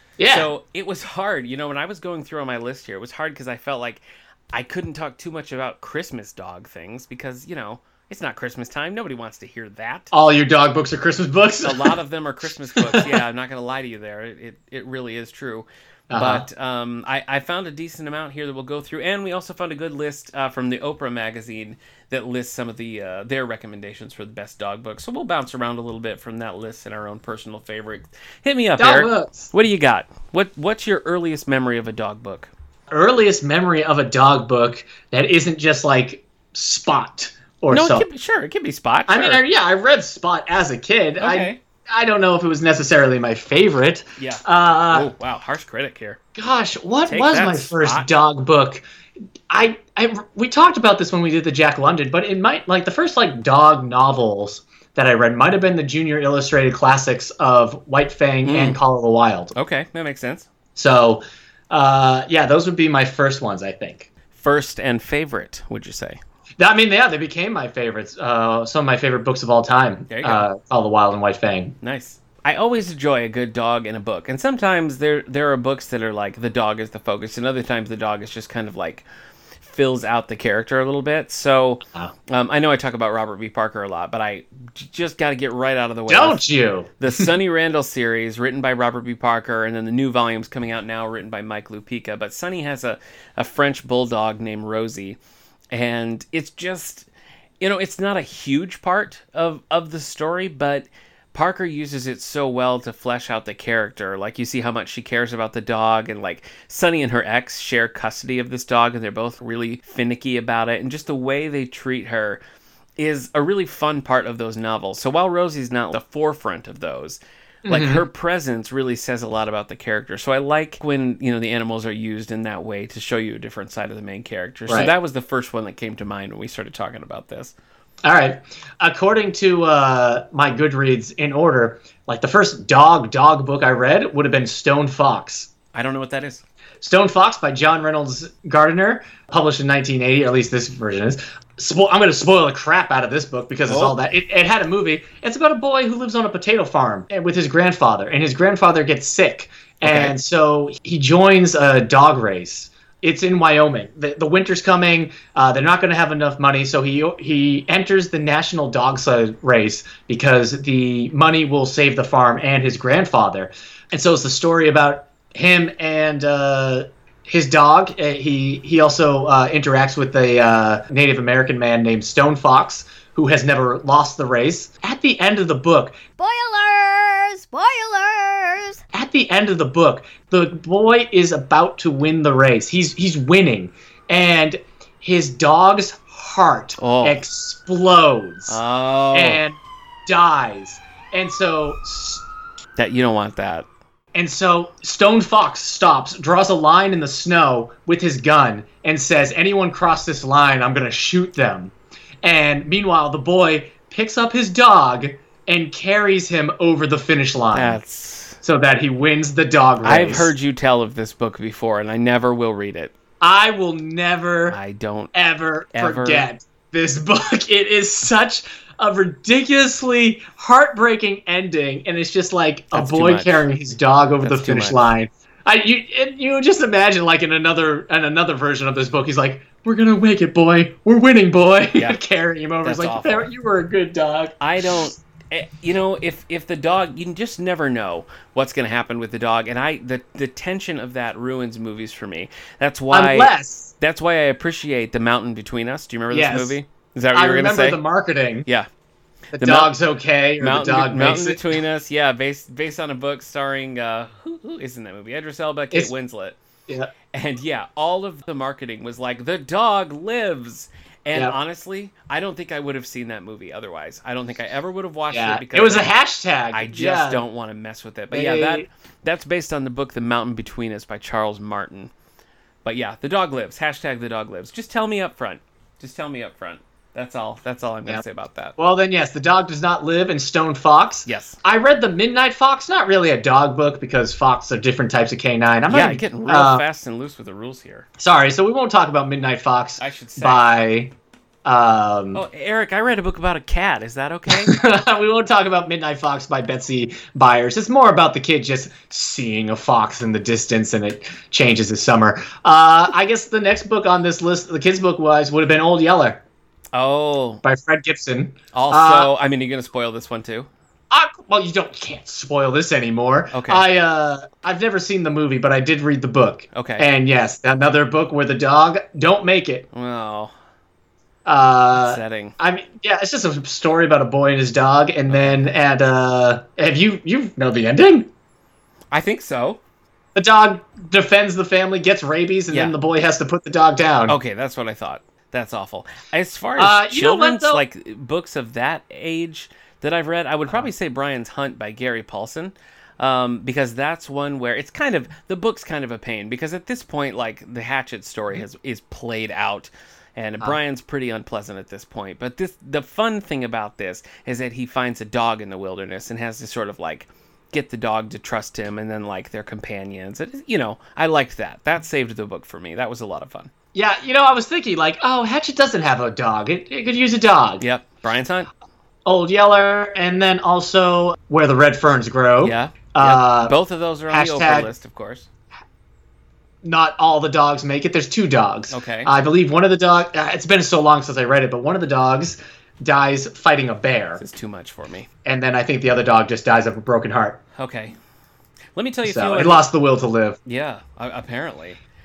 Yeah. So it was hard. You know, when I was going through on my list here, it was hard because I felt like I couldn't talk too much about Christmas dog things because, you know, it's not Christmas time. Nobody wants to hear that. All your dog books are Christmas books. A lot of them are Christmas books. Yeah, I'm not going to lie to you there. It, it, it really is true. Uh-huh. But um, I, I found a decent amount here that we'll go through. And we also found a good list uh, from the Oprah magazine that lists some of the uh, their recommendations for the best dog books. So we'll bounce around a little bit from that list and our own personal favorite. Hit me up, dog Eric. books. What do you got? What What's your earliest memory of a dog book? Earliest memory of a dog book that isn't just like Spot or no, it something. can be, sure, it can be Spot. I mean, sure. I, yeah, I read Spot as a kid. okay. I I don't know if it was necessarily my favorite. yeah. Uh, oh wow, harsh critic here. gosh, what Take was that, my first Spot. dog book? I, I we talked about this when we did the Jack London, but it might like the first like dog novels that I read might have been the Junior Illustrated classics of White Fang Mm. and Call of the Wild. Okay, that makes sense. So, uh, yeah, those would be my first ones. I think. First and favorite, would you say? I mean, yeah, they became my favorites. Uh, some of my favorite books of all time. There you Uh, Call of the Wild and White Fang. Nice. I always enjoy a good dog in a book, and sometimes there there are books that are like the dog is the focus, and other times the dog is just kind of like fills out the character a little bit. So Ah. um, I know I talk about Robert B. Parker a lot, but I j- just got to get right out of the way. Don't you? the Sonny Randall series, written by Robert B. Parker, and then the new volumes coming out now, written by Mike Lupica. But Sonny has a, a French bulldog named Rosie, and it's just, you know, it's not a huge part of, of the story, but Parker uses it so well to flesh out the character. Like, you see how much she cares about the dog, and like, Sonny and her ex share custody of this dog, and they're both really finicky about it, and just the way they treat her is a really fun part of those novels. So while Rosie's not the forefront of those, Like Mhm. her presence really says a lot about the character. So I like when, you know, the animals are used in that way to show you a different side of the main character. So Right. that was the first one that came to mind when we started talking about this. All right. According to uh, my Goodreads in order, like the first dog dog book I read would have been Stone Fox. I don't know what that is. Stone Fox by John Reynolds Gardiner, published in 1980, or at least this version is. Spo- I'm going to spoil the crap out of this book because it's Oh. all that. It, it had a movie. It's about a boy who lives on a potato farm and with his grandfather, and his grandfather gets sick. And so he joins a dog race. It's in Wyoming. The, the winter's coming. Uh, they're not going to have enough money, so he he enters the national dog sled race because the money will save the farm and his grandfather. And so it's the story about him and uh, his dog. Uh, He he also uh, interacts with a uh, Native American man named Stone Fox, who has never lost the race. At the end of the book, Spoilers! Spoilers! at the end of the book, the boy is about to win the race. He's he's winning, and his dog's heart Oh. explodes Oh. and dies. And so Oh, that you don't want that. And so Stone Fox stops, draws a line in the snow with his gun, and says, Anyone cross this line, I'm going to shoot them. And meanwhile, the boy picks up his dog and carries him over the finish line That's so that he wins the dog race. I've heard you tell of this book before and I never will read it. I will never, I don't ever, Ever. forget this book. It is such a ridiculously heartbreaking ending, and it's just like That's a too boy much. carrying his dog over That's the too finish much. line. I you and you just imagine like in another in another version of this book, he's like, "We're gonna make it, boy. We're winning, boy." Yeah. carrying him over. It's That's like awful. "There- you were a good dog. I don't. eh, You know, if if the dog, you just never know what's going to happen with the dog, and I the the tension of that ruins movies for me. That's why. Unless That's why I appreciate the mountain between us. Do you remember Yes. this movie? Is that what I you were going to remember say? the marketing. yeah, The, The mou- dog's okay, or the mountain, dog mountain makes it. between us. Yeah, based based on a book starring uh, who, who is in that movie? Idris Elba, Kate It's- Winslet. Yeah. And yeah, all of the marketing was like the dog lives. And Yeah. honestly, I don't think I would have seen that movie otherwise. I don't think I ever would have watched Yeah, it because it was a hashtag. I just Yeah. don't want to mess with it. But They- yeah, that that's based on the book "The Mountain Between Us" by Charles Martin. But yeah, the dog lives. Hashtag the dog lives. Just tell me up front. Just tell me up front. That's all. That's all I'm gonna Yeah. say about that. Well, then yes, the dog does not live in Stone Fox. Yes. I read the Midnight Fox, not really a dog book because fox are different types of canine. I'm yeah, not, getting real uh, fast and loose with the rules here. Sorry, so we won't talk about Midnight Fox I should say. by. Um, Oh, Eric, I read a book about a cat. Is that okay? we won't talk about Midnight Fox by Betsy Byers. It's more about the kid just seeing a fox in the distance and it changes his summer. Uh, I guess the next book on this list, the kids' book wise, would have been Old Yeller oh, by Fred Gibson. also, I mean, are you gonna spoil this one too? I, well, you don't can't spoil this anymore. Okay. I uh, I've never seen the movie, but I did read the book. Okay. And yes, another book where the dog don't make it. well, Uh, setting. I mean, yeah, it's just a story about a boy and his dog, and then at uh, have you you know the ending? I think so. The dog defends the family, gets rabies, and Yeah. then the boy has to put the dog down. Okay, that's what I thought. That's awful. As far as Uh, you know what, children's though? like books of that age that I've read, I would probably say Brian's Hunt by Gary Paulson. Um, because that's one where it's kind of the book's kind of a pain because at this point, like the Hatchet story has is played out, and Uh-huh. Brian's pretty unpleasant at this point. But this the fun thing about this is that he finds a dog in the wilderness and has to sort of like get the dog to trust him, and then like their companions. It, you know, I liked that. That saved the book for me. That was a lot of fun. Yeah, you know, I was thinking like, oh, Hatchet doesn't have a dog. It, it could use a dog. Yep, Brian's Hunt. Old Yeller, and then also where the red ferns grow. Yeah. Uh, yeah. Both of those are on the hashtag- Oprah list, of course. not all the dogs make it. There's two dogs. Okay. I believe one of the dog. Uh, it's been so long since I read it, but one of the dogs dies fighting a bear, This is too much for me. and then I think the other dog just dies of a broken heart. Okay. Let me tell you a few. So it other- lost the will to live. yeah, a- apparently.